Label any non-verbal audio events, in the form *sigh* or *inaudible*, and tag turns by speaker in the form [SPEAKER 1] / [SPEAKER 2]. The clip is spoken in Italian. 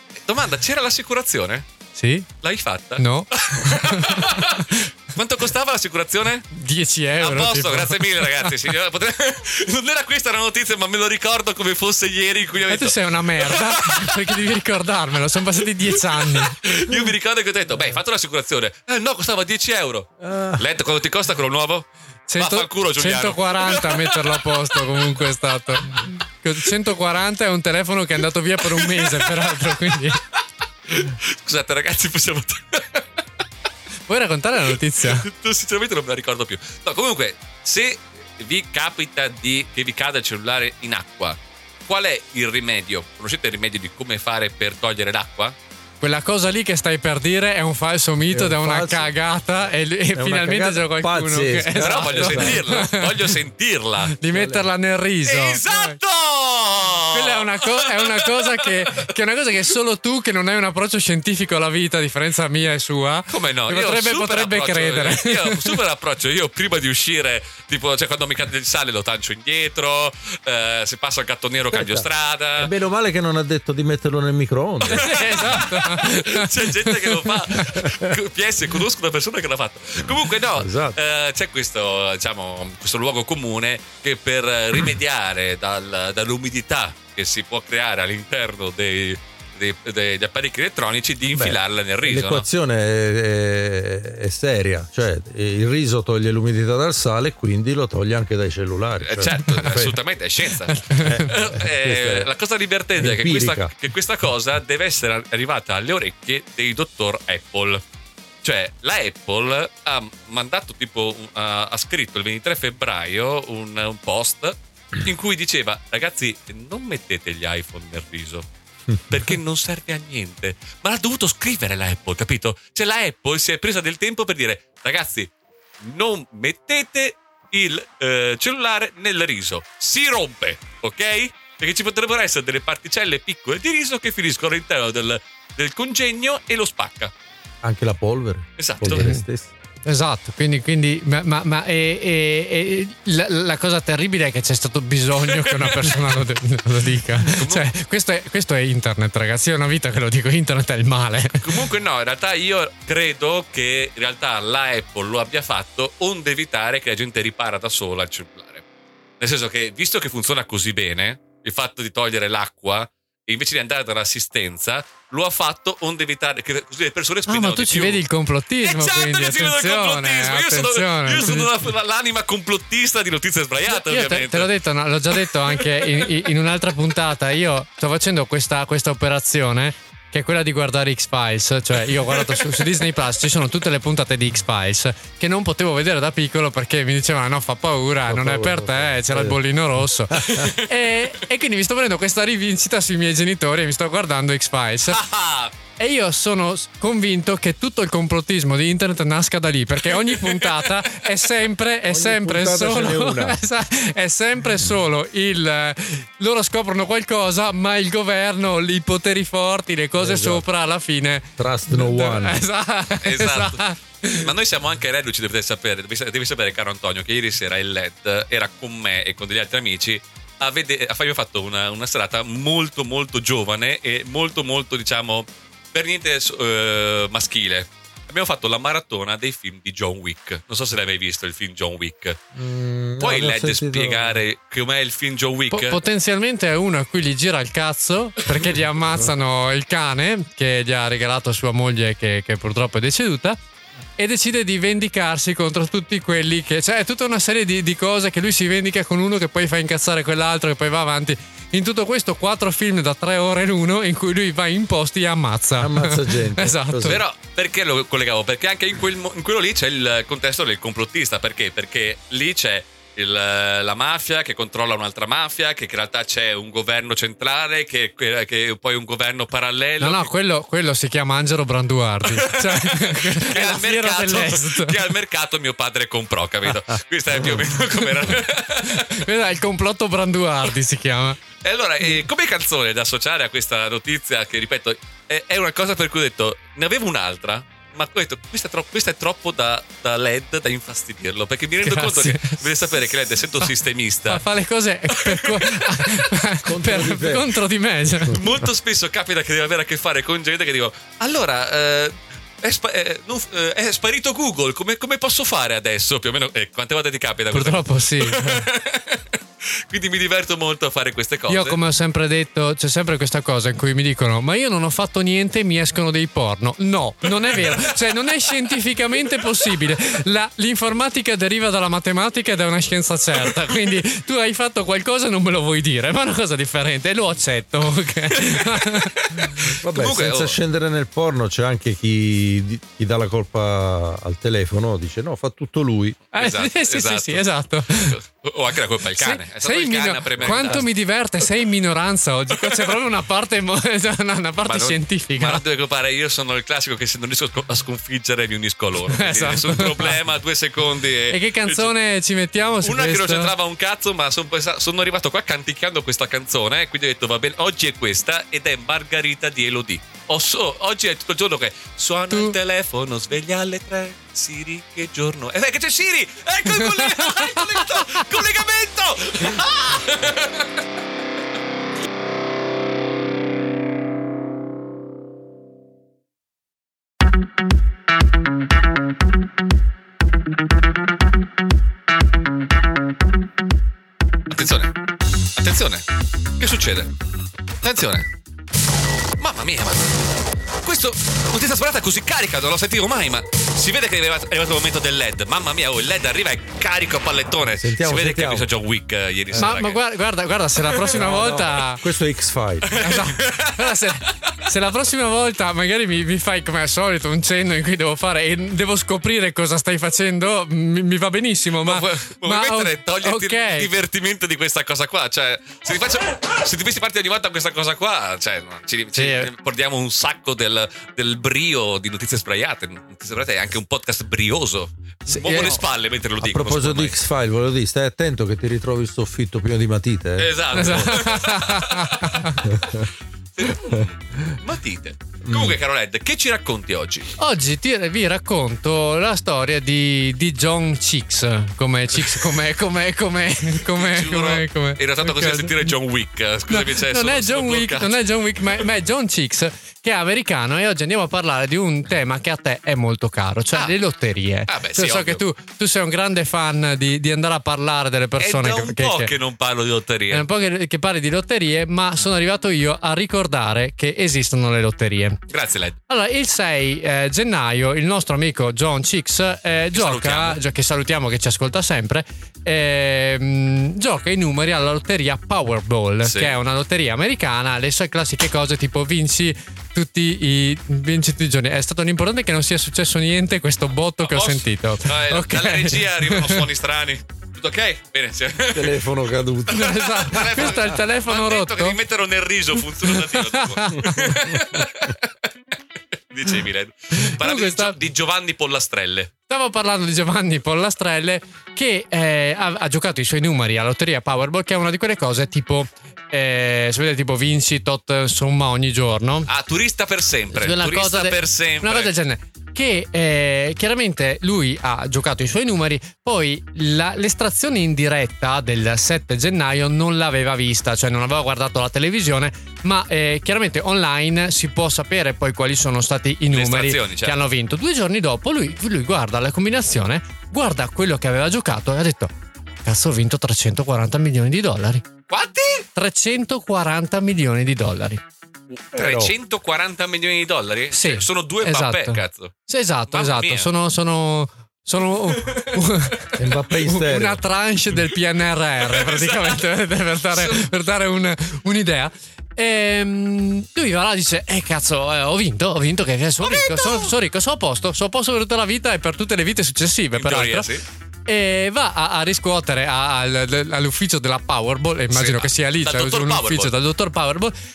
[SPEAKER 1] Domanda, c'era l'assicurazione?
[SPEAKER 2] sì?
[SPEAKER 1] L'hai fatta?
[SPEAKER 2] No? *laughs* *laughs*
[SPEAKER 1] Quanto costava l'assicurazione?
[SPEAKER 2] 10
[SPEAKER 1] A
[SPEAKER 2] euro.
[SPEAKER 1] posto,
[SPEAKER 2] tipo.
[SPEAKER 1] grazie mille ragazzi. Sì, *laughs* potre- Non era questa la notizia, ma me lo ricordo come fosse ieri in cui ho
[SPEAKER 2] E tu
[SPEAKER 1] detto...
[SPEAKER 2] sei una merda *laughs* perché devi ricordarmelo, sono passati 10 anni.
[SPEAKER 1] Io mi ricordo che ho detto, beh, hai fatto l'assicurazione. Eh no, costava 10 euro.
[SPEAKER 3] Ah.
[SPEAKER 1] Letto, quanto ti costa quello nuovo?
[SPEAKER 2] 100
[SPEAKER 1] Vaffanculo, Giuliano.
[SPEAKER 2] 140 a metterlo a posto comunque è stato. 140 è un telefono che è andato via per un mese peraltro, quindi...
[SPEAKER 1] Scusate ragazzi, possiamo...
[SPEAKER 2] Vuoi raccontare la notizia? *laughs*
[SPEAKER 1] Sinceramente non me la ricordo più. No, comunque, se vi capita di, che vi cada il cellulare in acqua, qual è il rimedio? Conoscete il rimedio di come fare per togliere l'acqua?
[SPEAKER 2] Quella cosa lì che stai per dire è un falso mito
[SPEAKER 3] È un
[SPEAKER 2] ed è una
[SPEAKER 3] falso-
[SPEAKER 2] cagata e, e finalmente c'è qualcuno che...
[SPEAKER 3] pazzesca.
[SPEAKER 1] Però
[SPEAKER 2] Esatto.
[SPEAKER 1] voglio sentirla, voglio sentirla.
[SPEAKER 2] Di metterla nel riso.
[SPEAKER 1] Esatto!
[SPEAKER 2] Quella è una, co- è una cosa che, che è una cosa che solo tu che non hai un approccio scientifico alla vita, a differenza mia e sua,
[SPEAKER 1] Come no?
[SPEAKER 2] potrebbe, potrebbe credere.
[SPEAKER 1] Io ho super approccio. Io prima di uscire, tipo, cioè quando mi cade il sale lo tancio indietro. eh, se passa il gatto nero cambio
[SPEAKER 3] Aspetta,
[SPEAKER 1] strada.
[SPEAKER 3] È bene o male che non ha detto di metterlo nel microonde. *laughs*
[SPEAKER 2] esatto. *laughs*
[SPEAKER 1] C'è gente che lo fa. PS, conosco una persona che l'ha fatto. Comunque, no,
[SPEAKER 3] Esatto.
[SPEAKER 1] eh, c'è questo, diciamo, questo luogo comune che per rimediare dal- dall'umidità che si può creare all'interno dei, dei- degli apparecchi elettronici di infilarla nel riso. no?
[SPEAKER 3] L'equazione è, è seria, cioè il riso toglie l'umidità dal sale e quindi lo toglie anche dai cellulari.
[SPEAKER 1] Eh,
[SPEAKER 3] cioè,
[SPEAKER 1] certo, *laughs* assolutamente, è scienza. *laughs* Eh,
[SPEAKER 3] questa
[SPEAKER 1] la cosa divertente è che questa, che questa cosa deve essere arrivata alle orecchie dei dottor Apple. Cioè, la Apple ha mandato tipo, ha, ha scritto il 23 febbraio un, un post in cui diceva, ragazzi, non mettete gli iPhone nel riso. Perché non serve a niente. Ma l'ha dovuto scrivere la Apple, capito? Cioè, la Apple si è presa del tempo per dire, ragazzi, non mettete il eh, cellulare nel riso. Si rompe, ok? Perché ci potrebbero essere delle particelle piccole di riso che finiscono all'interno del, del congegno e lo spacca.
[SPEAKER 3] Anche la polvere.
[SPEAKER 1] Esatto.
[SPEAKER 3] polvere stessa.
[SPEAKER 2] Esatto, quindi, quindi ma, ma- ma- e- e- e la, la cosa terribile è che c'è stato bisogno che una persona lo, de- lo dica. Cioè, questo è, questo è internet, ragazzi. È una vita che lo dico: internet è il male.
[SPEAKER 1] Comunque no, in realtà io credo che in realtà la Apple lo abbia fatto onde evitare che la gente ripara da sola il cellulare. Nel senso che visto che funziona così bene, il fatto di togliere l'acqua invece di andare dall'assistenza, lo ha fatto onde evitare che così le persone
[SPEAKER 2] Ah,
[SPEAKER 1] spendano
[SPEAKER 2] ma tu ci
[SPEAKER 1] più.
[SPEAKER 2] vedi il complottismo.
[SPEAKER 1] Esatto
[SPEAKER 2] quindi,
[SPEAKER 1] che si vede il complottismo. Io sono, io sono la- l'anima complottista di notizie sbagliate,
[SPEAKER 2] Io te, te l'ho detto, no, l'ho già detto anche in, in un'altra puntata. Io sto facendo questa, questa operazione che è quella di guardare X-Files. Cioè, io ho guardato su, su Disney Plus, ci sono tutte le puntate di X-Files che non potevo vedere da piccolo perché mi dicevano: no, fa paura,
[SPEAKER 3] Fa
[SPEAKER 2] non è
[SPEAKER 3] paura,
[SPEAKER 2] per
[SPEAKER 3] fa paura."
[SPEAKER 2] te, c'era il bollino rosso. *laughs* e, e quindi mi sto prendendo questa rivincita sui miei genitori e mi sto guardando X-Files. E io sono convinto che tutto il complottismo di internet nasca da lì, perché ogni *laughs* puntata è sempre, è
[SPEAKER 3] Ogni
[SPEAKER 2] sempre
[SPEAKER 3] puntata ce n'è
[SPEAKER 2] solo.
[SPEAKER 3] una. *laughs*
[SPEAKER 2] È sempre solo il. Loro scoprono qualcosa, ma il governo, i poteri forti, le cose
[SPEAKER 3] Esatto.
[SPEAKER 2] sopra alla fine.
[SPEAKER 3] Trust no one. *laughs*
[SPEAKER 2] Esatto.
[SPEAKER 1] Esatto. Ma noi siamo anche reduci, dovete sapere. Devi, devi sapere, caro Antonio, che ieri sera il LED era con me e con degli altri amici. A vede- abbiamo fatto una, una serata molto, molto giovane e molto, molto, diciamo, per niente eh, maschile. Abbiamo fatto la maratona dei film di John Wick. Non so se l'hai mai visto il film John Wick.
[SPEAKER 3] Mm,
[SPEAKER 1] Puoi
[SPEAKER 3] no, sentito-
[SPEAKER 1] spiegare com'è il film John Wick?
[SPEAKER 2] Po- potenzialmente è uno a cui gli gira il cazzo perché gli ammazzano il cane che gli ha regalato sua moglie che, che purtroppo è deceduta e decide di vendicarsi contro tutti quelli che... Cioè è tutta una serie di, di cose che lui si vendica con uno che poi fa incazzare quell'altro che poi va avanti. In tutto questo quattro film da tre ore l'uno in cui lui va in posti e ammazza.
[SPEAKER 3] Ammazza gente. *laughs*
[SPEAKER 2] esatto.
[SPEAKER 3] Così.
[SPEAKER 1] Però perché lo collegavo? Perché anche in, quel in quello lì c'è il contesto del complottista. Perché? Perché lì c'è il, la mafia che controlla un'altra mafia, che in realtà c'è un governo centrale, che, che, che poi un governo parallelo.
[SPEAKER 2] No, no,
[SPEAKER 1] che-
[SPEAKER 2] quello, quello si chiama Angelo Branduardi. *laughs* Cioè,
[SPEAKER 1] che, *laughs*
[SPEAKER 2] è la
[SPEAKER 1] al mercato, che al mercato mio padre comprò, capito? Questo è più o meno come era. *laughs*
[SPEAKER 2] Questo è il complotto Branduardi si chiama.
[SPEAKER 1] E allora, eh, come canzone da associare a questa notizia, che ripeto, è, è una cosa per cui ho detto, ne avevo un'altra, ma ho detto, questa è, troppo, questa è troppo da, da LED da infastidirlo, perché mi rendo conto
[SPEAKER 2] Grazie.
[SPEAKER 1] che deve sapere che LED, essendo
[SPEAKER 2] Ma
[SPEAKER 1] sistemista,
[SPEAKER 2] fa le cose *laughs* per, co- per-
[SPEAKER 3] di
[SPEAKER 2] contro di me. cioè.
[SPEAKER 1] molto spesso capita che deve avere a che fare con gente che dico, allora... eh, è, spa- eh, non- eh, è sparito Google, come, come posso fare adesso? Più o meno, eh, quante volte ti capita? questa
[SPEAKER 2] Purtroppo sì. *laughs* *laughs*
[SPEAKER 1] Quindi mi diverto molto a fare queste cose.
[SPEAKER 2] Io, come ho sempre detto, c'è sempre questa cosa in cui mi dicono: Ma io non ho fatto niente e mi escono dei porno. No, non è vero. *laughs* Cioè, non è scientificamente possibile. La- l'informatica deriva dalla matematica ed è una scienza certa. Quindi tu hai fatto qualcosa e non me lo vuoi dire. Ma è una cosa differente e lo accetto. ok? *laughs*
[SPEAKER 3] Vabbè,
[SPEAKER 1] Comunque,
[SPEAKER 3] senza
[SPEAKER 1] oh.
[SPEAKER 3] scendere nel porno c'è anche chi, chi dà la colpa al telefono, dice no, fa tutto lui.
[SPEAKER 2] Eh,
[SPEAKER 1] Esatto,
[SPEAKER 2] sì, sì,
[SPEAKER 1] esatto.
[SPEAKER 2] sì, sì, esatto.
[SPEAKER 1] O anche la colpa del cane. È stato
[SPEAKER 2] Sei
[SPEAKER 1] il
[SPEAKER 2] in
[SPEAKER 1] cane
[SPEAKER 2] quanto mi diverte, sei in minoranza oggi. Qua C'è proprio una parte, mo- *laughs* una parte
[SPEAKER 1] Ma non-
[SPEAKER 2] scientifica.
[SPEAKER 1] Ma non deve preoccupare, io sono il classico che se non riesco a sconfiggere mi unisco a loro.
[SPEAKER 2] Esatto.
[SPEAKER 1] Nessun problema, due secondi. E,
[SPEAKER 2] E che canzone ci mettiamo? su
[SPEAKER 1] Una che non
[SPEAKER 2] questo?
[SPEAKER 1] c'entrava un cazzo, ma son- sono arrivato qua canticchiando questa canzone. Quindi ho detto, va bene, oggi è questa ed è Margarita di Elodie. So- oggi è tutto il giorno che suona
[SPEAKER 2] Tu-
[SPEAKER 1] il telefono, sveglia alle tre. Siri, che giorno? Eh, che c'è Siri! Ecco il *laughs* il collegamento! collegamento! Attenzione, attenzione, che succede? Attenzione, mamma Mamma mia, ma. Questo notizia sparata così carica, non lo sentivo mai, ma si vede che è arrivato, è arrivato il momento del LED. Mamma mia, oh, il LED arriva e carico a pallettone.
[SPEAKER 3] Sentiamo,
[SPEAKER 1] si vede
[SPEAKER 3] sentiamo.
[SPEAKER 1] che ha visto John Wick eh, ieri sera.
[SPEAKER 2] Ma, ma
[SPEAKER 1] che-
[SPEAKER 2] guarda, guarda, se la prossima volta.
[SPEAKER 3] Questo è X-File.
[SPEAKER 2] Esatto. Guarda, se, se la prossima volta magari mi, mi fai come al solito un cenno in cui devo fare e devo scoprire cosa stai facendo, mi, mi va benissimo. Ma,
[SPEAKER 1] Ma vuoi, vuoi
[SPEAKER 2] ma-
[SPEAKER 1] mettere, toglierti
[SPEAKER 2] ok.
[SPEAKER 1] il divertimento di questa cosa qua? Cioè, se ti faccio, se ti fossi parte ogni volta a questa cosa qua, cioè, no, ci, ci
[SPEAKER 2] Sì,
[SPEAKER 1] portiamo un sacco del, del brio di notizie sbraiate. Notizie sbraiate è anche un podcast brioso.
[SPEAKER 2] Sì,
[SPEAKER 1] Muovo
[SPEAKER 2] eh,
[SPEAKER 1] le spalle mentre lo
[SPEAKER 3] A
[SPEAKER 1] dico.
[SPEAKER 3] proposito
[SPEAKER 1] non so
[SPEAKER 3] di X-File, volevo dire, stai attento che ti ritrovi il soffitto pieno di matite. eh.
[SPEAKER 1] Esatto. *laughs* *laughs* *laughs* Matite. Comunque, caro Led, che ci racconti oggi?
[SPEAKER 2] Oggi ti, vi racconto la storia di, di John Chicks. Come Chicks, *laughs* come, come, come, come, come, come.
[SPEAKER 1] ero stato così a sentire John Wick. eh,
[SPEAKER 2] No,
[SPEAKER 1] Scusami, cioè,
[SPEAKER 2] non, è John Wick, non è John Wick, ma, ma è John Chicks, che è americano. E oggi andiamo a parlare di un tema che a te è molto caro, cioè
[SPEAKER 1] Ah.
[SPEAKER 2] le lotterie.
[SPEAKER 1] Ah, beh,
[SPEAKER 2] Cioè,
[SPEAKER 1] sì,
[SPEAKER 2] so
[SPEAKER 1] ovvio.
[SPEAKER 2] che tu, tu sei un grande fan di, di andare a parlare delle persone
[SPEAKER 1] è da un
[SPEAKER 2] che-
[SPEAKER 1] po'
[SPEAKER 2] che-
[SPEAKER 1] che non parlo di lotteria.
[SPEAKER 2] è un po' che, che parli di lotterie, ma sono arrivato io a ricordare che esistono le lotterie.
[SPEAKER 1] Grazie, Led.
[SPEAKER 2] Allora, il 6 eh, gennaio il nostro amico John Chicks eh, gioca,
[SPEAKER 1] salutiamo.
[SPEAKER 2] che salutiamo che ci ascolta sempre, ehm, gioca i numeri alla lotteria Powerball,
[SPEAKER 1] Sì.
[SPEAKER 2] che è una lotteria americana, le sue classiche cose tipo vinci tutti i, vinci tutti i giorni. È stato importante che non sia successo niente questo botto che ho sentito.
[SPEAKER 1] Eh,
[SPEAKER 2] Ok.
[SPEAKER 1] Dalla regia arrivano suoni strani. *laughs* Tutto ok? Bene.
[SPEAKER 3] Telefono caduto. *laughs*
[SPEAKER 2] Esatto. Questo è il telefono
[SPEAKER 1] Mi detto
[SPEAKER 2] rotto.
[SPEAKER 1] che devi metterlo nel riso, funziona da Dio. dopo. *laughs* Dicevi,
[SPEAKER 2] Comunque
[SPEAKER 1] di,
[SPEAKER 2] sta-
[SPEAKER 1] di Giovanni Pollastrelle.
[SPEAKER 2] Stavo parlando di Giovanni Pollastrelle che eh, ha, ha giocato i suoi numeri alla lotteria Powerball, che è una di quelle cose tipo, eh, si vede tipo vinci tot somma ogni giorno.
[SPEAKER 1] Ah, turista per sempre.
[SPEAKER 2] Una
[SPEAKER 1] turista
[SPEAKER 2] cosa de-
[SPEAKER 1] per sempre.
[SPEAKER 2] Una cosa del genere. Che eh, chiaramente lui ha giocato i suoi numeri, poi la- l'estrazione in diretta del 7 gennaio non l'aveva vista, cioè non aveva guardato la televisione, ma eh, chiaramente online si può sapere poi quali sono stati i numeri
[SPEAKER 1] estrazioni,
[SPEAKER 2] che
[SPEAKER 1] certo.
[SPEAKER 2] hanno vinto. Due giorni dopo lui, lui guarda la combinazione, guarda quello che aveva giocato e ha detto: Cazzo, ho vinto 340 milioni di dollari.
[SPEAKER 1] Quanti?
[SPEAKER 2] 340 milioni di dollari.
[SPEAKER 1] 340 milioni di dollari?
[SPEAKER 2] Sì,
[SPEAKER 1] Cioè, Sono due Mbappé,
[SPEAKER 2] esatto.
[SPEAKER 1] cazzo.
[SPEAKER 2] Sì, esatto,
[SPEAKER 1] Mamma
[SPEAKER 2] esatto.
[SPEAKER 1] mia.
[SPEAKER 2] Sono. sono sono *laughs*
[SPEAKER 3] Mbappé
[SPEAKER 2] una tranche del PNRR praticamente per dare, per dare un- un'idea. Ehm, lui va là e dice: Eh, cazzo, eh, ho vinto, ho vinto. Che sono ricco, sono, sono ricco, sono a posto, sono a posto per tutta la vita e per tutte le vite successive, peraltro.
[SPEAKER 1] sì.
[SPEAKER 2] E va a, a riscuotere a- al- all'ufficio della Powerball, e immagino
[SPEAKER 1] Sì,
[SPEAKER 2] che sia lì, cioè un ufficio
[SPEAKER 1] Powerball.
[SPEAKER 2] dal dottor Powerball.